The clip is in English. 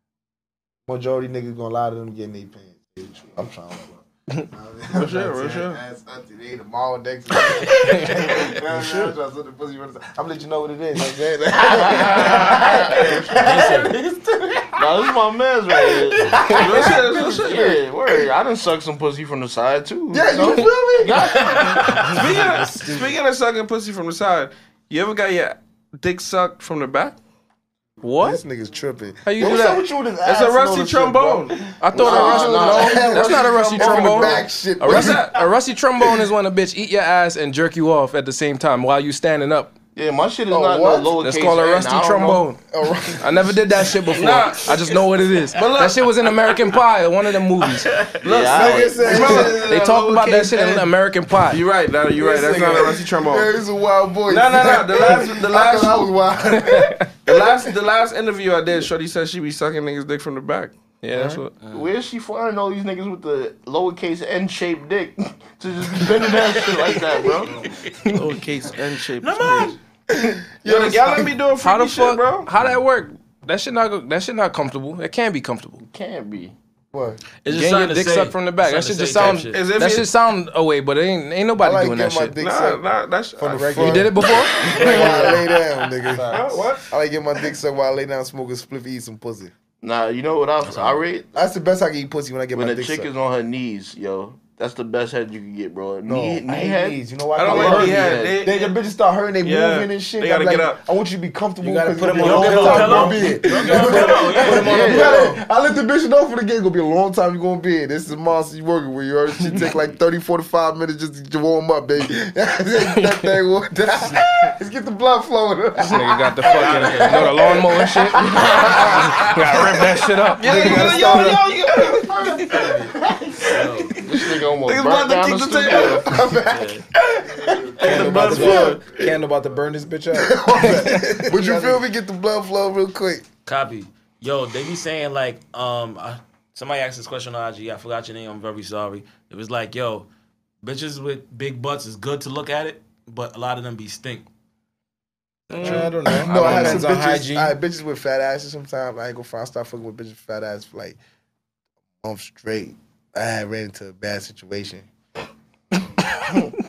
Majority niggas gonna lie to them getting their pants. It's true. I'm trying. Real shit, real shit. Tomorrow, next day. You know what I'm saying? I'm trying to set the pussy on the side. I'm gonna let you know what it is. you know what I'm saying? Nah, this is my man's right Real shit, real shit. here. Yeah, word. I done sucked some pussy from the side too. Yeah, you feel me? Speaking of, speaking of sucking pussy from the side, you ever got your dick sucked from the back? This What? nigga's tripping. How you What's do up that? with you with this It's a ass and all rusty this shit, bro? trombone. I Oh, thought Oh, a rusty. no, No, that's not a rusty Over the trombone. back shit. A rusty, that? a rusty trombone is when a bitch eat your ass and jerk you off at the same time while you standing up. Yeah, my shit is Oh, not what? no lowercase. That's called a n. rusty I don't know. trombone. A rusty- I never did that shit before. Nah. I just know what it is. that shit was in American Pie, one of the movies. Yeah, I ain't- They talk about that shit in American Pie. You're right, nah, you're right. That's not a rusty trombone. Yeah, he's a wild boy. No, no, no. The last, the I thought I last, was wild. the last, the last interview I did, Shorty said she be sucking niggas dick from the back. Yeah, that's what. Where's she finding all these niggas with the lowercase n shaped dick to just be bending that shit like that, bro? Lowercase N shaped. Come on. Yo, the y'all let me do a How the freaky fuck? shit, bro. How that work? That shit not. go- That shit not comfortable. It can be comfortable. Can't be. What? It's Getting your dick sucked from the back. That shit just sound. Shit. As if That it- shit sound away, but it ain't ain't I nobody like doing getting that my shit. dick Nah, sucked. nah, that's From the I- regular- you did it before? while I lay down, nigga. Huh? What? I like getting my dick sucked while I lay down, smoke a spliff, eat some pussy. Nah, you know what I, I rate? That's the best I can eat pussy when I get When my a dick chick sucked. is on her knees, yo, that's the best head you can get, bro. No, Knee, knee Oh, I hate head. knees. You know why? I don't I Cause like love me. that. Yeah, They, the bitches start hurting, they Yeah. moving and shit. They gotta I'm like, get up. I want you to be comfortable. You gotta because put 'em it's on gonna be a a long pillow. time you gonna be here. Yeah. I let the bitch know for the game. Gonna be a long time you gonna be in. This is monster you working with. You heard she take like 30, 45 minutes just to warm up, baby. that thing will die. Let's get the blood flowing. Nigga got the fucking, you know, the lawnmower and shit. Gotta rip that shit up. gotta Yo, yo, yo, yo. This nigga almost Niggas burnt about down to the kick studio. the table. Candle about to burn. Candle about to burn this bitch up. Would you feel me? Get the blood flow real quick. Copy. Yo, they be saying like, um, I, somebody asked this question on IG. I forgot your name. I'm very sorry. It was like, yo, bitches with big butts is good to look at it, but a lot of them be stink. I don't know. No, I had Depends some on bitches. hygiene. I had bitches with fat asses sometimes. I ain't gonna find start fucking with bitches with fat ass for like a month straight. I had ran into a bad situation.